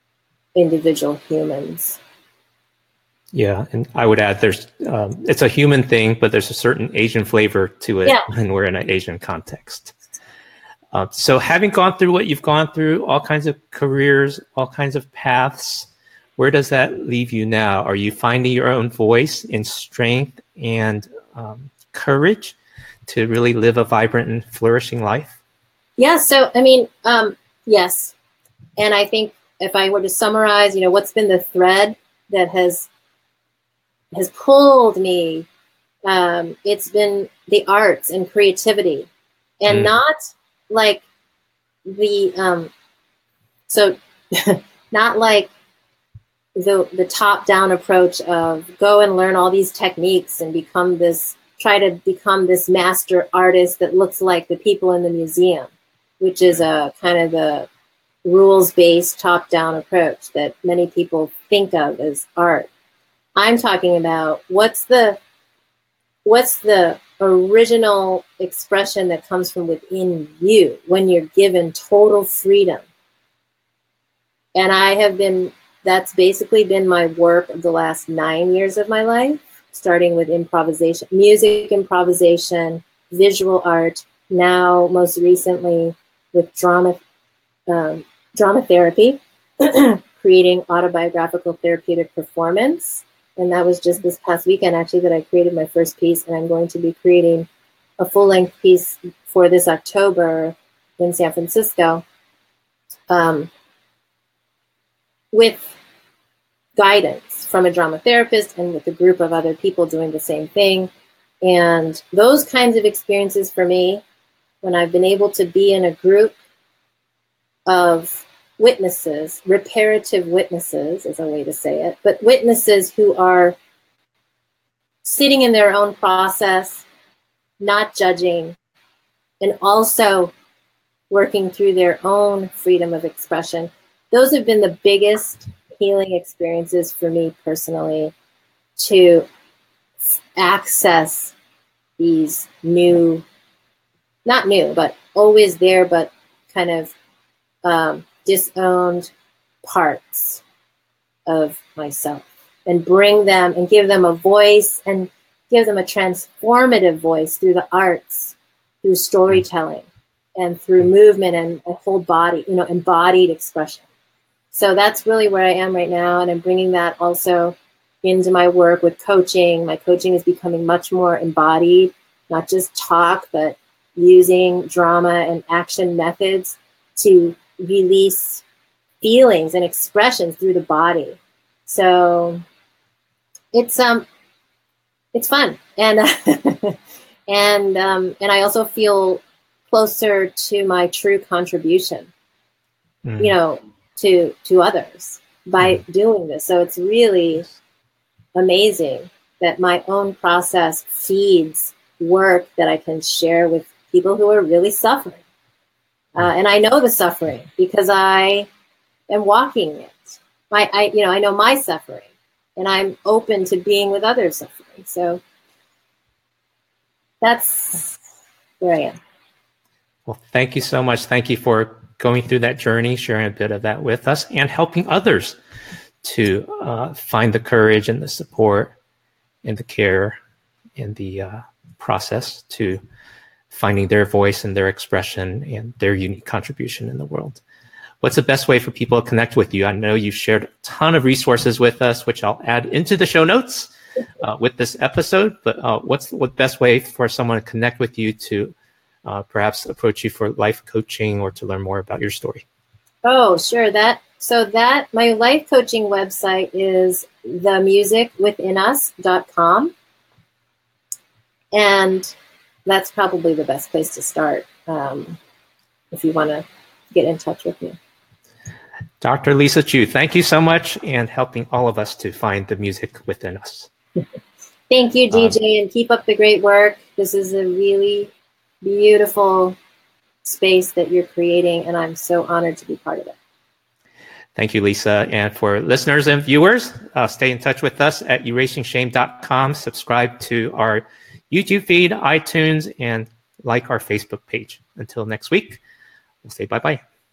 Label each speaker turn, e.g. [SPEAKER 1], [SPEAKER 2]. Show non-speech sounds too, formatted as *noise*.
[SPEAKER 1] individual humans.
[SPEAKER 2] Yeah, and I would add there's um, it's a human thing, but there's a certain Asian flavor to it yeah. when we're in an Asian context. Uh, so, having gone through what you've gone through, all kinds of careers, all kinds of paths, where does that leave you now? Are you finding your own voice in strength and um, courage to really live a vibrant and flourishing life?
[SPEAKER 1] Yeah. So, I mean, um, yes. And I think if I were to summarize, you know, what's been the thread that has has pulled me, um, it's been the arts and creativity, and mm. not like the um, so *laughs* not like the the top down approach of go and learn all these techniques and become this try to become this master artist that looks like the people in the museum, which is a kind of the rules based top down approach that many people think of as art. I'm talking about what's the what's the original expression that comes from within you when you're given total freedom. And I have been that's basically been my work of the last 9 years of my life, starting with improvisation, music improvisation, visual art, now most recently with drama um, drama therapy, *clears throat* creating autobiographical therapeutic performance. And that was just this past weekend, actually, that I created my first piece. And I'm going to be creating a full length piece for this October in San Francisco um, with guidance from a drama therapist and with a group of other people doing the same thing. And those kinds of experiences for me, when I've been able to be in a group of witnesses, reparative witnesses is a way to say it, but witnesses who are sitting in their own process, not judging, and also working through their own freedom of expression. Those have been the biggest healing experiences for me personally to access these new, not new, but always there, but kind of um, disowned parts of myself and bring them and give them a voice and give them a transformative voice through the arts, through storytelling, and through movement and a whole body, you know, embodied expression. So that's really where I am right now. And I'm bringing that also into my work with coaching. My coaching is becoming much more embodied, not just talk, but using drama and action methods to release feelings and expressions through the body. So it's um it's fun and *laughs* and um, and I also feel closer to my true contribution, mm. you know, to to others by mm. doing this. So it's really amazing that my own process feeds work that I can share with people who are really suffering. Uh, and I know the suffering because I am walking it. My, I, you know, I know my suffering, and I'm open to being with others' suffering. So that's where I am.
[SPEAKER 2] Well, thank you so much. Thank you for going through that journey, sharing a bit of that with us, and helping others to uh, find the courage and the support and the care in the uh, process to finding their voice and their expression and their unique contribution in the world. What's the best way for people to connect with you? I know you've shared a ton of resources with us, which I'll add into the show notes uh, with this episode. But uh, what's the best way for someone to connect with you to uh, perhaps approach you for life coaching or to learn more about your story?
[SPEAKER 1] Oh, sure. That so that my life coaching website is themusicwithinus.com. And that's probably the best place to start um, if you want to get in touch with me.
[SPEAKER 2] Dr. Lisa Chu, thank you so much and helping all of us to find the music within us. *laughs*
[SPEAKER 1] thank you, DJ, um, and keep up the great work. This is a really beautiful space that you're creating, and I'm so honored to be part of it.
[SPEAKER 2] Thank you, Lisa. And for listeners and viewers, uh, stay in touch with us at erasingshame.com. Subscribe to our YouTube feed, iTunes, and like our Facebook page. Until next week, we'll say bye bye.